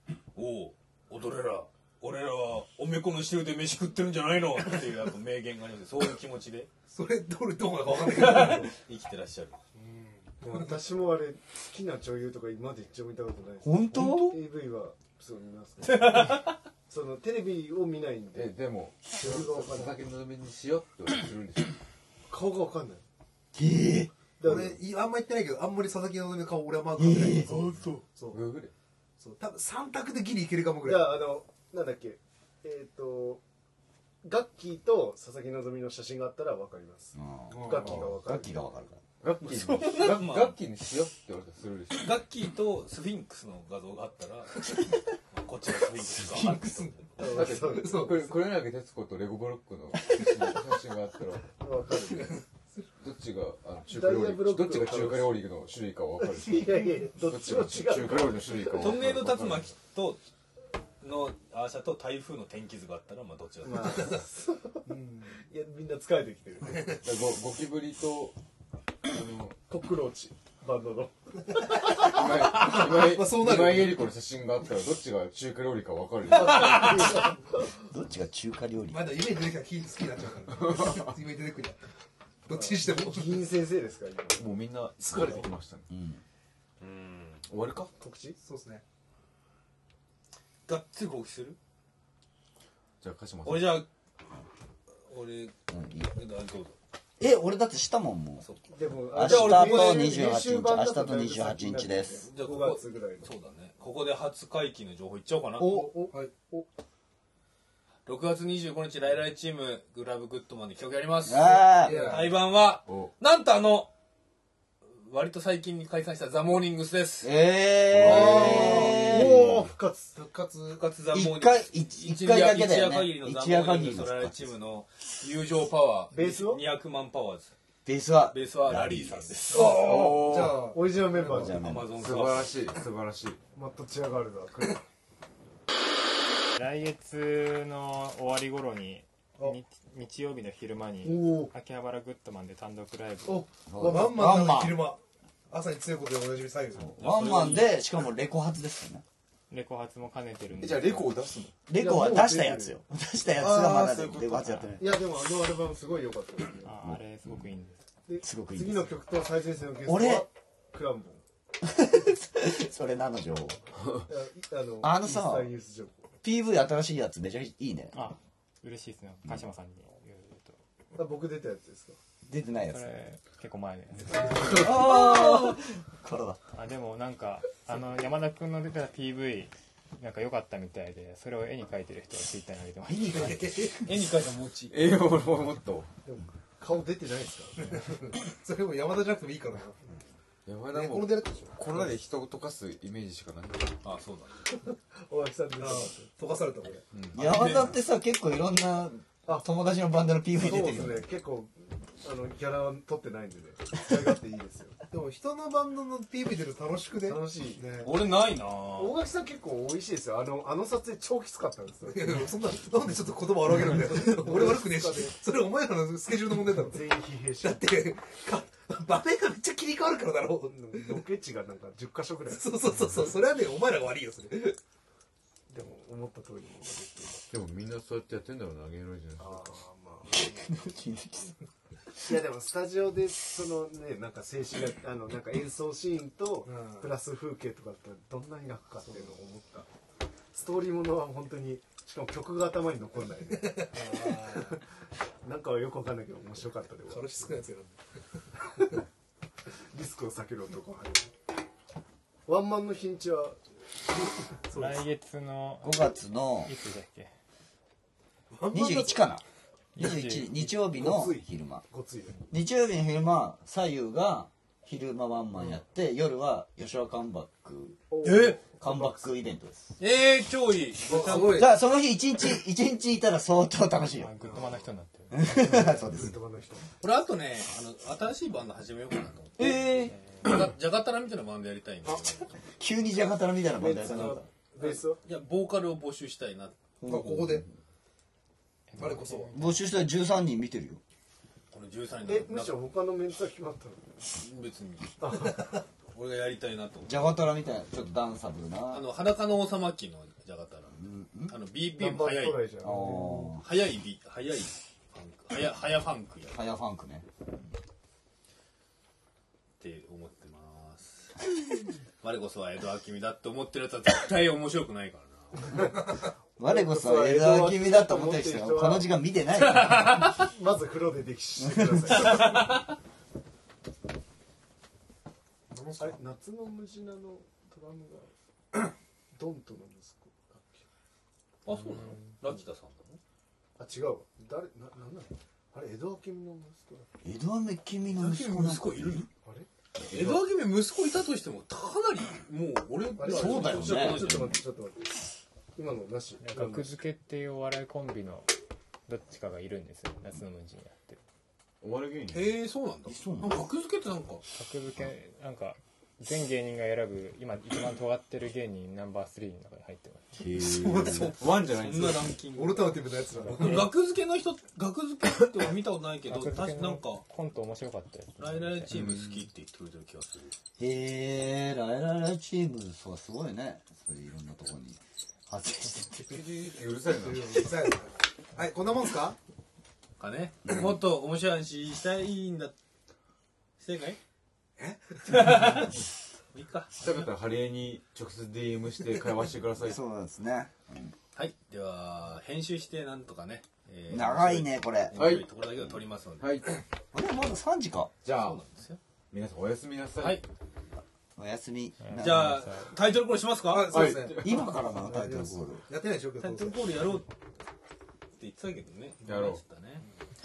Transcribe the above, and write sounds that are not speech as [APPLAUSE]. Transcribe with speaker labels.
Speaker 1: おお踊れら俺らはおめこの汁で飯食ってるんじゃないのっていうやっぱ名言がありますそういう気持ちで
Speaker 2: それ、どれどこだかわかんないけど。
Speaker 1: 生きてらっしゃる
Speaker 3: でも私もあれ、好きな女優とか今まで一応見たことないです。
Speaker 4: 本当
Speaker 3: AV はそう見ますねそのテレビを見ないん
Speaker 5: え
Speaker 3: で
Speaker 5: でも
Speaker 3: 理由が分かん
Speaker 5: 佐
Speaker 3: ない
Speaker 5: 々木希にしようってするんでし
Speaker 3: 顔が分かんない
Speaker 4: へ
Speaker 3: だ
Speaker 4: え
Speaker 3: から
Speaker 2: 俺いあんま言ってないけどあんまり佐々木希の顔俺はマークない、
Speaker 4: えー
Speaker 2: そうそ
Speaker 5: ょ
Speaker 2: う
Speaker 5: グーグル
Speaker 2: そう多分3択でギリいけるかもぐ
Speaker 3: じゃ
Speaker 2: らい
Speaker 3: ああのなんだっけえっ、とガッキーと佐々木希の写真があったら分かりますガッキーが分か
Speaker 4: 楽
Speaker 3: る
Speaker 4: 器がわかるから
Speaker 5: ガッキーにガッガッキーにしようって言われたらするでし
Speaker 1: ガッキーとスフィンクスの画像があったらこっちがスフィンクスか
Speaker 5: ょだ
Speaker 4: [LAUGHS]
Speaker 5: ってそうこれこれなけ徹子とレゴブロックの写真があったら
Speaker 3: 分かる
Speaker 5: どっちがあの中華料
Speaker 3: ダイヤブロッ
Speaker 5: 理
Speaker 3: ク
Speaker 5: どっ
Speaker 3: の
Speaker 5: ちが中華料理の種類かわかるし
Speaker 3: いやいやど
Speaker 5: ど
Speaker 3: っ
Speaker 5: っ
Speaker 3: ち
Speaker 5: ち
Speaker 3: も
Speaker 5: が中
Speaker 3: 違う
Speaker 5: 華料理の種類かわか
Speaker 1: ト
Speaker 5: る
Speaker 1: ンネル竜巻とのアーシャと台風の天気図があったらまあどっちだ
Speaker 3: まあいやみんな疲れてきてる
Speaker 5: ゴゴキブリとあの
Speaker 3: コックローチバンドの
Speaker 5: 今井今井
Speaker 2: まあそうなるよ
Speaker 5: 今
Speaker 2: ね
Speaker 5: 井絵理子の写真があったらどっちが中華料理か分かるよ
Speaker 4: どちが中華料理
Speaker 2: まだ夢に出てきたら気好きになっちゃうから夢に出てくるやどっちにしても
Speaker 3: 銀先生ですか今
Speaker 5: もうみんな疲れてきましたね
Speaker 4: うん
Speaker 5: 終わるか
Speaker 3: 告知
Speaker 2: そうですね
Speaker 1: がっつり告知する
Speaker 5: じゃあ鹿島さん
Speaker 1: 俺じゃあ俺
Speaker 4: うんいいよ
Speaker 1: どうぞ
Speaker 4: え俺だってしたもんもう
Speaker 3: でも
Speaker 4: 明日
Speaker 3: じゃ
Speaker 4: と
Speaker 3: あ俺ここで
Speaker 4: 28日
Speaker 3: 練習版だと
Speaker 4: 明日と28日です
Speaker 1: じゃあこ
Speaker 3: 5
Speaker 1: こ
Speaker 3: 月ぐらいの
Speaker 1: そうだねここで初解禁の情報いっちゃおうかな
Speaker 3: お
Speaker 2: はい
Speaker 1: 6月25日ライライチームグラブグッドマンで企画やります
Speaker 4: あ
Speaker 2: いや
Speaker 1: 対バンは
Speaker 5: お
Speaker 1: なんとあの割と最近に解散したザ・モーニングスです
Speaker 4: ええ
Speaker 3: もう復活
Speaker 2: 復活
Speaker 1: 復活ザ・モーニン
Speaker 4: 一
Speaker 1: グ
Speaker 4: 回
Speaker 1: ス
Speaker 4: 一一回だけだよね
Speaker 1: 一
Speaker 4: 一
Speaker 1: 夜
Speaker 4: 夜限り
Speaker 1: 限りの
Speaker 4: の
Speaker 1: ザモーニングスライライチームの友情パワー
Speaker 3: ベースは
Speaker 1: 200万パワーです
Speaker 4: ベースは
Speaker 1: ベースはラリーさんです
Speaker 5: お
Speaker 2: じゃあ
Speaker 3: オリジナルメンバー
Speaker 4: じ
Speaker 3: じ
Speaker 4: ゃ
Speaker 3: ゃ
Speaker 4: あ
Speaker 3: ん
Speaker 1: ア
Speaker 4: ね
Speaker 1: マゾンス
Speaker 5: 素晴らしい素晴らしい
Speaker 3: マットチアガールだ
Speaker 6: 来月の終わり頃に日日曜日の昼間に
Speaker 3: お
Speaker 6: 秋葉原グッドマンで単独ライブ
Speaker 2: お
Speaker 4: そう
Speaker 2: ワンマンな
Speaker 4: ワンマ
Speaker 2: の
Speaker 4: ン
Speaker 2: 昼間朝に強いことでおなじみ左右
Speaker 4: ワンマンでしかもレコ発ですよね
Speaker 6: レコ発も兼ねてるん
Speaker 5: え
Speaker 6: で
Speaker 5: じゃあレコを出すの
Speaker 4: レコは出したやつよ出したやつがまだレコ発やってない
Speaker 3: いやでもあのアルバムすごい良かったですね
Speaker 6: ああれすごくいいんです
Speaker 4: すごくいいです
Speaker 3: 次の曲と最前線のゲストは
Speaker 4: 俺
Speaker 3: クランボ
Speaker 4: それなの情報
Speaker 3: ンいやあの
Speaker 4: あのさ
Speaker 3: インスタニュース情報
Speaker 4: PV 新しいやつめちゃくちゃいいね
Speaker 6: あ嬉しいですね鹿島さんに言うと
Speaker 3: あ僕出たやつですか
Speaker 4: 出てないや
Speaker 6: そ
Speaker 4: つ
Speaker 6: れ結構前で
Speaker 4: これだ
Speaker 6: あでもなんかあの山田君の出た PV なんか良かったみたいでそれを絵に描いてる人がツイッターに上げてました
Speaker 1: 絵に描いた餅
Speaker 5: ええ俺ももっと
Speaker 3: 顔出てないですか
Speaker 2: それも山田じゃなくてもいいからな
Speaker 5: 山田
Speaker 2: こ
Speaker 5: も
Speaker 2: の出るでしょ
Speaker 5: コロナで人を溶かすイメージしかない
Speaker 1: あそうだ
Speaker 3: 大橋さん出て
Speaker 2: あ
Speaker 3: ま
Speaker 2: あ
Speaker 3: す
Speaker 2: 溶かされたこれ
Speaker 4: 山田ってさ結構いろんな友達のバンドの
Speaker 3: そ
Speaker 4: PV
Speaker 3: う
Speaker 4: 出て
Speaker 3: で
Speaker 4: るよ
Speaker 3: す
Speaker 4: ね
Speaker 3: ね結構あのギャラは取ってないんでね使い勝手いいですよ
Speaker 2: でも人のバンドの PV 出る楽しくね
Speaker 3: 楽しい
Speaker 2: ね
Speaker 1: 俺ないな
Speaker 3: 大垣さん結構美味しいですよあのあの撮影超きつかったんですよ
Speaker 2: いやそんななんでちょっと言葉荒げるんだよ俺悪くねえしそれお前らのスケジュールの問題だろ
Speaker 3: 全員疲弊 [LAUGHS] し
Speaker 2: だ
Speaker 3: た
Speaker 2: ってか場面がめっちゃ切り替わるからだろ
Speaker 3: ロケ地がなんか10箇所ぐらい
Speaker 2: そうそうそうそうそれはねお前らが悪いよそれ
Speaker 3: でも思った通りに
Speaker 5: でもみんなそうやってやってんだろうな芸能人
Speaker 3: ああまあいやでもスタジオでそのねなんか静止があのなんか演奏シーンと
Speaker 2: うん
Speaker 3: プラス風景とかだってどんなに楽かっていうのを思ったストーリーものは本当にしかも曲が頭に残んないね [LAUGHS] なんかはよくわかんないけど面白かったで
Speaker 2: 楽し少ないやつやる
Speaker 3: リスクを避ける男は入るワンマンの日にちは
Speaker 6: 来月の
Speaker 4: 5月の
Speaker 6: いつだっけ
Speaker 4: 21かな21日曜日の昼間
Speaker 3: ごついね
Speaker 4: 日曜日の昼間左右が昼間ワンマンやって、夜は吉羽カンバック
Speaker 1: え
Speaker 4: カンバックイベントです
Speaker 1: えー、超いい
Speaker 2: すごい
Speaker 4: だからその日一日一日いたら相当楽しいよ
Speaker 6: あグッドマンの人になってる
Speaker 4: そうです
Speaker 3: 男の人
Speaker 1: 俺あとねあの新しいバンド始めようかなと思って
Speaker 4: ええ
Speaker 1: ジャガジャガタラみたいなバンドやりたいんだけど
Speaker 4: 急にジャガタラみたいな問題
Speaker 3: そ
Speaker 4: になった
Speaker 3: のベースはい
Speaker 1: やボーカルを募集したいな
Speaker 2: まあここで我こそは
Speaker 4: 募集したら13人見てるよ
Speaker 1: この13
Speaker 3: え
Speaker 1: 人
Speaker 3: む
Speaker 1: の
Speaker 3: しろ他のメンツは決まったの
Speaker 1: 別に
Speaker 3: [LAUGHS]
Speaker 1: 俺がやりたいなと思って
Speaker 4: ジャガタラみたいなちょっとダンサブルな
Speaker 1: あ
Speaker 4: あ
Speaker 1: の裸の王様期のジャガタラあの
Speaker 3: ナ
Speaker 1: BPM
Speaker 3: ンバ
Speaker 1: 早
Speaker 3: ートライ
Speaker 1: い
Speaker 3: じゃん
Speaker 4: ー
Speaker 1: 早い B 早いファンク早早ファンクやっ
Speaker 4: ハヤファンクね
Speaker 1: て思ってます我こそは江戸明美だって思ってるやつは絶対面白くないからな
Speaker 4: 我こそ江戸君だと思ってる人はこの時間見てないから [LAUGHS]
Speaker 3: まず風呂で歴史してください。あれ夏のムジナのドラムがドントの息子だっけ
Speaker 1: あそうなのラキタさんだね
Speaker 3: あ違うわ誰ななんなのあれ江戸明美の息子だっ
Speaker 4: 江戸目君の息子なん
Speaker 1: 息
Speaker 4: か
Speaker 1: 子いる
Speaker 3: けあれ
Speaker 1: 江戸明美息子いたとしてもかなりもう俺
Speaker 3: あれ
Speaker 4: そうだよね
Speaker 3: ちょっとちょっと待ってちょっと待って今のなし
Speaker 6: 学付けっていうお笑いコンビのどっちかがいるんですよ夏の無事にやってる
Speaker 5: お笑い芸人
Speaker 1: へえそうなんだ
Speaker 4: そうなの
Speaker 1: なんか格付けってなんか
Speaker 6: 格付けなんか全芸人が選ぶ今一番尖ってる芸人ナンバー3の中に入ってます
Speaker 5: ワンじゃないん
Speaker 1: そ
Speaker 5: です
Speaker 1: んな
Speaker 5: よ
Speaker 1: ランキン
Speaker 2: オ
Speaker 1: グ
Speaker 2: ルタナティブのやつだろ
Speaker 1: 学付けの人学付けって俺見たことないけど確
Speaker 6: 格付け
Speaker 1: かなん
Speaker 6: の
Speaker 1: か
Speaker 6: コント面白かったよ
Speaker 1: ライライチーム好きって言ってくれてる気がする
Speaker 4: へえライライライチームそうすごいねそれいろんなとこに発生してて
Speaker 5: うるさいな
Speaker 2: うるさいなはいこんなもんすか
Speaker 1: かねもっと面白い話したいんだしてないえ [LAUGHS] いいか
Speaker 5: したかったらハリエに直接 DM して会話してください
Speaker 4: [LAUGHS] そうですね
Speaker 1: はいでは編集してなんとかね、えー
Speaker 4: 長いねこれ
Speaker 1: 面白いところだけを取りますので、
Speaker 5: はい
Speaker 4: あれまだ3時か
Speaker 5: じゃ
Speaker 1: そ
Speaker 5: あ
Speaker 1: うなんですよ
Speaker 5: 皆さんおやすみなさい、
Speaker 1: はい
Speaker 4: おやすみ
Speaker 1: じゃあタイトルコールしますか
Speaker 2: そうですね
Speaker 4: 今からなのタイトルコ [LAUGHS] ール
Speaker 2: やってないでしょ
Speaker 1: タイ
Speaker 2: 今
Speaker 1: トル
Speaker 2: 日
Speaker 1: コールやろうって言ってたけどね
Speaker 5: やろう
Speaker 1: ちょっとね